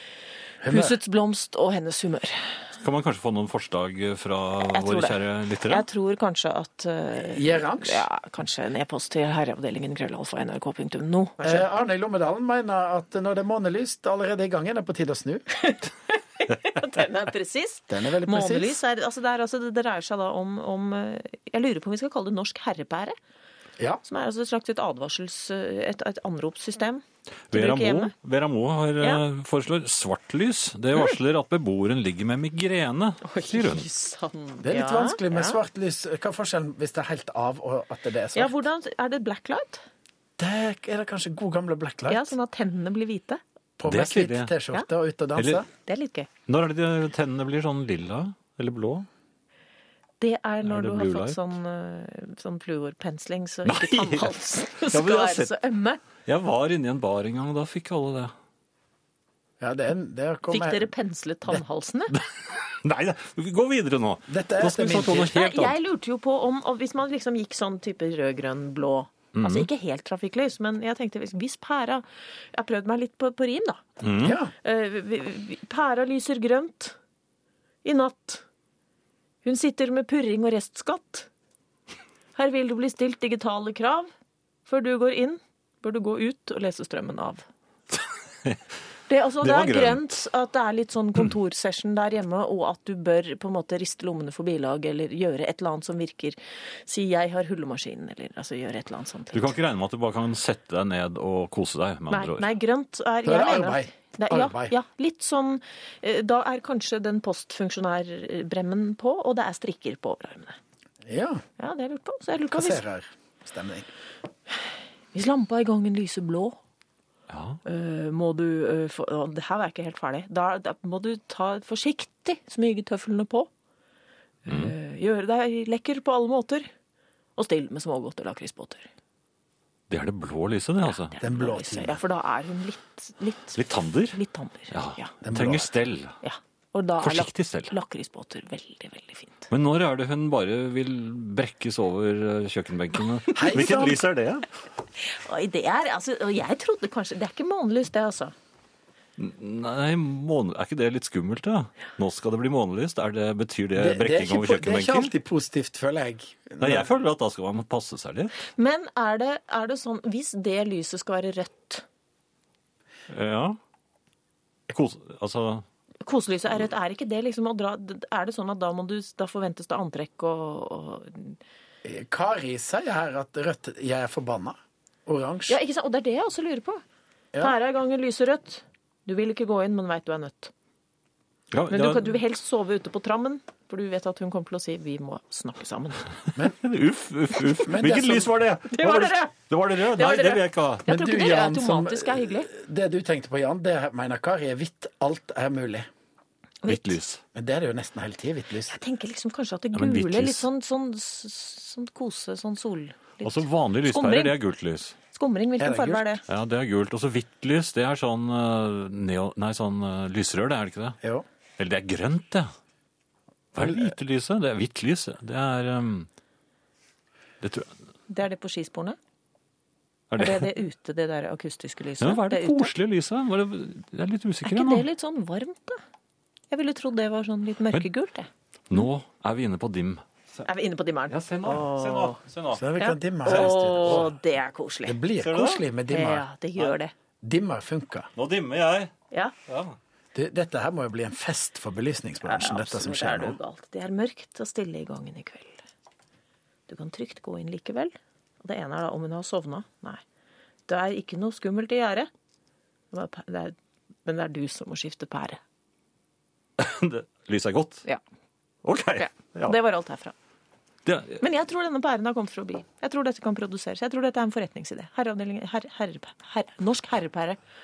husets blomst og hennes humør. Kan man kanskje få noen forslag eh, fra Jeg tror våre det. kjære lyttere? Jeg tror kanskje at eh, Gjerange? ja, Kanskje en e-post til herreavdelingen krøllalfa nrk.no. Eh, Arne i Lommedalen mener at når det er månelyst allerede i gangen, er det på tide å snu. Den er presis. Den er veldig presis. Månelys er, altså det, er, altså, det dreier seg da om, om eh, Jeg lurer på om vi skal kalle det norsk herrepære. Ja. Som er altså et slags et advarsels... eh, Et, et anropssystem. til Vera bruk i Moe, hjemmet. Vera Moe har, Ja. Mm. eh, foreslår svart lys. Det varsler at beboeren ligger med migrene, sier hun. Oi, sann, Det er litt ja, vanskelig med ja. svart lys. Hva er forskjellen hvis det er helt av og at det er Ja, svart? hvordan, Er det blacklight? Der er det kanskje god gamle blacklight Ja, Sånn at tennene blir hvite? på Det er med slitt tidlig. T-skjorte og ute og danse. Eller- Det er litt gøy. Når er det de tennene blir sånn lilla eller blå? Det er når det du har blue fått light? sånn, eh, sånn fluorpensling, så Nei! ikke tannhalsen Ja, skal men jeg har være sett- så ømme. Jeg var inne i en bar en gang, og da fikk alle det. Ja, det er, det er Fikk dere penslet tannhalsene? Nei, da, gå videre nå. Dette er nå skal vi etter snakke om min noe tid. Nei, helt jeg annet. lurte jo på om og Hvis man liksom gikk sånn type rød, grønn, blå Altså Mhm. ikke helt trafikklys, men jeg tenkte hvis- hvis pæra Jeg har prøvd meg litt på, på rim, da. Mm. Ja. Eh, vi- vi- Pæra lyser grønt i natt. Hun sitter med purring og restskatt. Her vil du bli stilt digitale krav. Før du går inn, bør du gå ut og lese strømmen av. Det, altså, det, Det var er grønt at det er litt sånn kontorsession der hjemme, og at du bør på en måte riste lommene for bilag, eller gjøre et eller annet som virker. Si 'jeg har hullemaskinen', eller altså gjøre et eller annet sånt. Du kan ikke regne med at du bare kan sette deg ned og kose deg, med Nei, andre ord. nei, grønt er, Da er jeg det mener at- arbeid. Det, er- ja, Arbeid. ja, litt sånn eh, Da er kanskje den postfunksjonærbremmen på, og det er strikker på overarmene. ja. Ja, det har jeg lurt på. Så jeg lurer på hvis, Kassererstemning. hvis lampa i gangen lyser blå, Ja. eh, må du eh, få å, Det her er ikke helt ferdig. Da, da må du ta forsiktig smyge tøflene på. Eh, gjøre deg lekker på alle måter. Og still med smågodt og lakrisbåter. Det er det blå lyset, det, altså. Det er Den blå lyset. timen. Ja, for da er hun litt Litt, Litt tander. litt tander. Ja. ja. Den blå. Trenger stell. Ja. Og da Forsiktig er stell. lak lakrisbåter veldig, veldig fint. Men når er det hun bare vil brekkes over eh, kjøkkenbenken? Hvilket sant. lys er det? Oi, det er, altså, og jeg trodde kanskje Det er ikke månelys, det, altså. Nei, måne, Er ikke det litt skummelt, da? Nå skal det bli månelyst. Er det, betyr det, Det, det, er brekking ikke, over po- det er ikke kjøkkenbenken? alltid positivt, føler jeg. Nei, jeg føler at da skal man passe seg litt. Men er det, er det sånn Hvis det lyset skal være rødt Ja. Kos, altså Koselyset er rødt, er ikke det liksom å dra Er det sånn at da, må du, da forventes det antrekk og, og Eh, Kari sier her at rødt Jeg er forbanna. Oransje. Ja, ikke sant? Og det er det jeg også lurer på. Ja. Pæra i gangen lyser rødt. Du vil ikke gå inn, men veit du er nødt. ja, Men ja, du, kan, du vil helst sove ute på trammen, for du vet at hun kommer til å si 'vi må snakke sammen'. Uff, uff, uff. Men det Hvilket som- lys var det? sånn- Det var det røde. Det var det røde? Det Nei, var det vil det røde. jeg ikke ha. Jeg tror du, ikke det Jan, som- automatisk er hyggelig. Det du tenkte på, Jan, det mener Kari er hvitt. Alt er mulig. Hvitt lys. Men det er det jo nesten hele tida, hvitt lys. Jeg tenker liksom kanskje at det Ja, men gule, hvitt lys. litt sånn, sånn, sånn kose, sånn sol litt. Altså vanlige lyspærer, Skumring. det er gult lys. Skumring, Er hvilken det farge er det? Ja, det er gult. Og så hvitt lys, det er sånn eh, neo... Nei, sånn eh, lysrør, det er det ikke det? Jo. Eller det er grønt, det. Hva er eh, det hvite lyset? Det er hvitt lys. Det er ehm, Det tror jeg Det er det på skisporene? Er Er det det det ute, det der akustiske lyset? ja, men Hva er det Det ute? koselige lyset? Var det... Jeg er litt Er usikker ikke jeg, nå. det litt sånn varmt, da? Jeg ville trodd det var sånn litt mørkegult, jeg. Nå er vi inne på dim. Er vi inne på dimmeren? se nå. Se nå. Se nå. Så vi Ja. kan dimme her i studio. Å, det er koselig. Det blir Ser du det? koselig med dimmer. Ja, det gjør det. Dimmer funker. Nå dimmer jeg. Ja, Ja. Du, dette her må jo bli en fest for belysningsbransjen, dette som absolutt skjer er det nå. jo galt. Det er mørkt og stille i gangen i kveld. Du kan trygt gå inn likevel. Og det ene er da om hun har sovna. Nei. Det er ikke noe skummelt i gjerdet. Det er pæ- det er- Men det er du som må skifte pære. Det- Lyset er godt? Ja. OK. Ja. Det var alt herfra. Det- Men jeg tror denne pæren har kommet fra bi. Jeg tror dette kan produseres. Jeg tror dette er en forretningsidé. Herreavdelingen herre, herre, herre, Norsk herrepære.